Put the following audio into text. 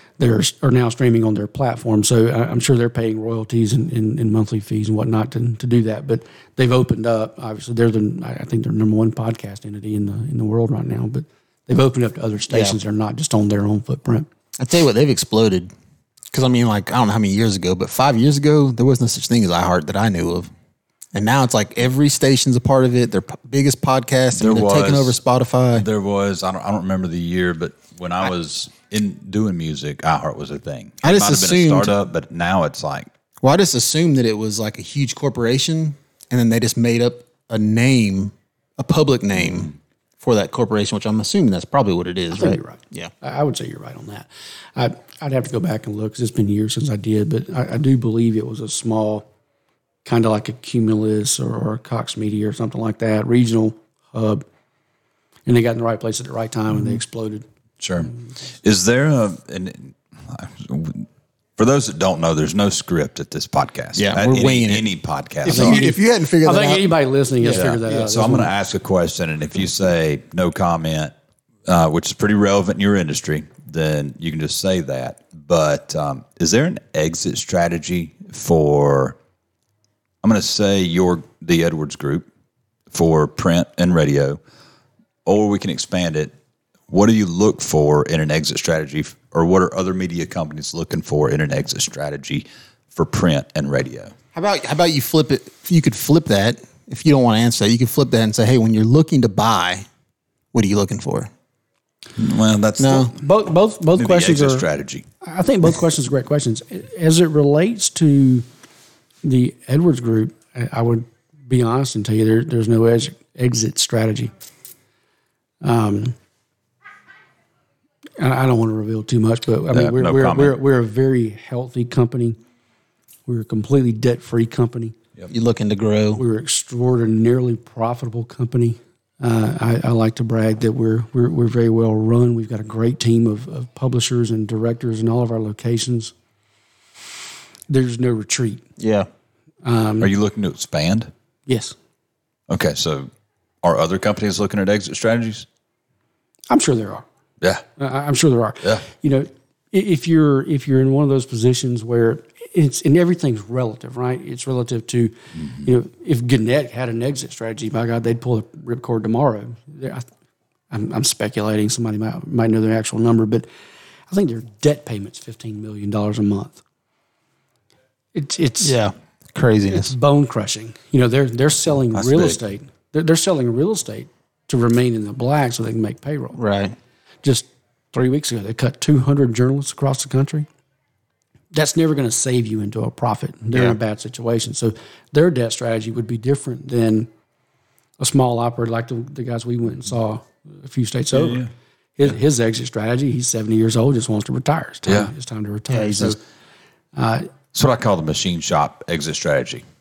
That are, are now streaming on their platform. So I, I'm sure they're paying royalties and, and, and monthly fees and whatnot to, to do that. But they've opened up, obviously, they're the, I I think they're number one podcast entity in the, in the world right now. But they've opened up to other stations that are not just on their own footprint. i tell you what they've exploded because i mean like i don't know how many years ago but five years ago there was no such thing as iheart that i knew of and now it's like every station's a part of it their p- biggest podcast and There they're taking over was- spotify There was I don't I don't remember the year, but when I was in doing music, iHeart was a thing. I It just might have been a assumed- startup, but now it's like well i just assumed that it was like a huge corporation and then they just made up a name a public name for that corporation which i'm assuming that's probably what it is right? you're right. yeah I I would say you're right on that. I, I'd have to go back and look 'cause it's been years since I did, but I, I do believe it was a small, kind of like a Cumulus or, or a Cox Media or something like that, regional hub. And they got in the right place at the right time Mm-hmm. and they exploded. Sure. Is there a an, for those that don't know? There's no script at this podcast. Yeah, At we're any, winging it. any podcast. if you, if you hadn't figured I that think out anybody listening has figured that Yeah, out. So I'm going to ask a question, and if you say no comment, uh, which is pretty relevant in your industry, then you can just say that. But um, is there an exit strategy for? I'm going to say your the Edwards Group for print and radio, or we can expand it. What do you look for in an exit strategy, f- or what are other media companies looking for in an exit strategy for print and radio? How about how about you flip it? If you could flip that, if you don't want to answer that, you could flip that and say, "Hey, when you're looking to buy, what are you looking for?" Well, that's No. both both both the, the questions exit are strategy. I think both questions are great questions. As it relates to the Edwards Group, I I would be honest and tell you there, there's no ex- exit strategy. Um, and I don't want to reveal too much, but I mean, Uh, we're, no we're, comment. we're, we're a very healthy company. We're a completely debt free company. You're looking to grow. We're an extraordinarily profitable company. Uh, I, I like to brag that we're, we're we're very well run. We've got a great team of, of publishers and directors in all of our locations. There's no retreat. Yeah, Are you looking to expand? Yes, Okay, so are other companies looking at exit strategies? I'm sure there are. Yeah. I- I'm sure there are. Yeah. You know, i- if you're if you're in one of those positions where it's and everything's relative, right? It's relative to, you know, if Gannett had an exit strategy, by God, they'd pull the ripcord tomorrow. They're- I, I'm, I'm speculating. Somebody might might know their actual number, but I think their debt payments fifteen million dollars a month. It's it's Yeah. Craziness. bone crushing. You know, they're they're selling real big. estate. They're, they're selling real estate to remain in the black so they can make payroll Right. just three weeks ago, they cut 200 journalists across the country. That's never going to save you into a profit. They're in a bad situation. So their debt strategy would be different than a small operator like the, the guys we went and saw a few states over. His, his exit strategy, he's 70 years old, just wants to retire. It's time, Yeah. it's time to retire. he's so just- That's what I call the machine shop exit strategy.